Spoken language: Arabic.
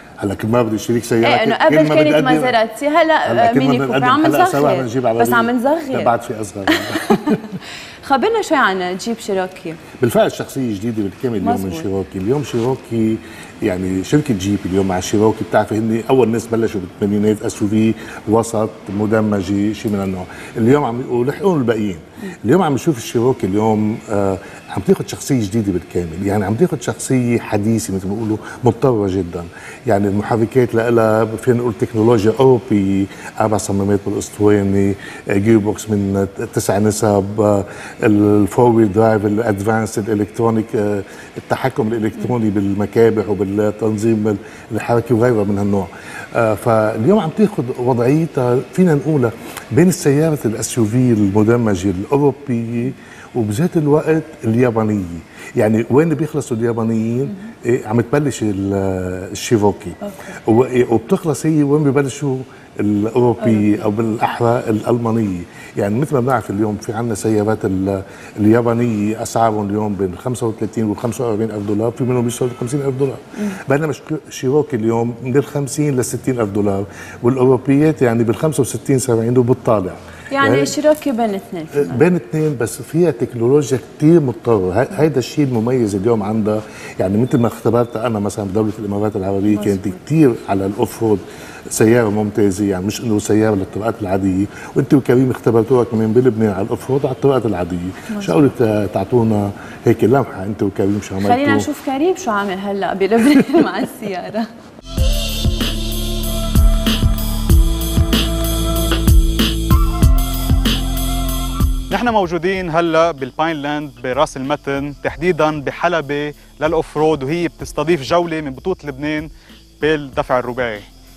هلأ كل ما بدي أشتريك سيارة إيه إنه قبل كانت مازيراتي هلأ ميني كوبر عم نصغر بس عم نصغر بعد في أصغر. خبرنا شوي عن جيب شيروكي. بالفعل شخصيه جديده بالكامل اليوم من شيروكي. اليوم شيروكي يعني شركة جيب اليوم مع شيروكي. بتعرفي هن أول ناس بلشوا بالثمانينات اس في وسط مدمجة شيء من النوع اليوم عم ولحقوا الباقيين. اليوم عم نشوف الشيروكي اليوم آه عم تاخذ شخصية جديدة بالكامل يعني عم تاخذ شخصية حديثة مثل ما بيقولوا متطوره جدا. يعني المحركات لها فينا نقول تكنولوجيا أوروبية أربع صمامات بالأسطوانة جير بوكس من تسع نسب الفور ويل درايف الادفانس الإلكترونيك التحكم الإلكتروني بالمكابح وبالتنظيم الحركي وغيرها من هالنوع. آه فاليوم عم تاخذ وضعيتها فينا نقولها بين السياره الاس يو في المدمجة الأوروبية وبذات الوقت اليابانية. يعني وين بيخلصوا اليابانيين؟ إيه عم تبلش الشيفوكي. وبتخلص هي وين ببلشوا؟ الاوروبيه أو بالأحرى الالمانيه يعني مثل ما بنعرف اليوم في عندنا سيارات اليابانيه اسعارهم اليوم بين 35 وال 45 ألف دولار في منهم بيوصلوا 50 ألف دولار. بينما شيروكي اليوم من ال 50 ل 60 ألف دولار والأوروبيات يعني بال 65 70 وبالطالع يعني, يعني شيروكي بين اثنين. بين اثنين بس فيها تكنولوجيا كثير متطورة. هذا الشيء المميز اليوم عندها. يعني مثل ما اختبرت أنا مثلا بدوله الإمارات العربية كانت كثير على الاوف رود سيارة ممتازة يعني مش إنه سيارة للطرقات العادية. وأنت وكريم اختبرتوها كمان بلبنان على الاوف رود على الطرقات العادية. شو قولك تعطونا هيك لمحة أنت وكريم شو عملتوا؟ خلينا نشوف كريم شو عامل هلأ بلبنان مع السيارة. نحن موجودين هلا بالباين لاند براس المتن تحديدا بحلبة للاوف رود وهي بتستضيف جولة من بطولة لبنان بالدفع الرباعي.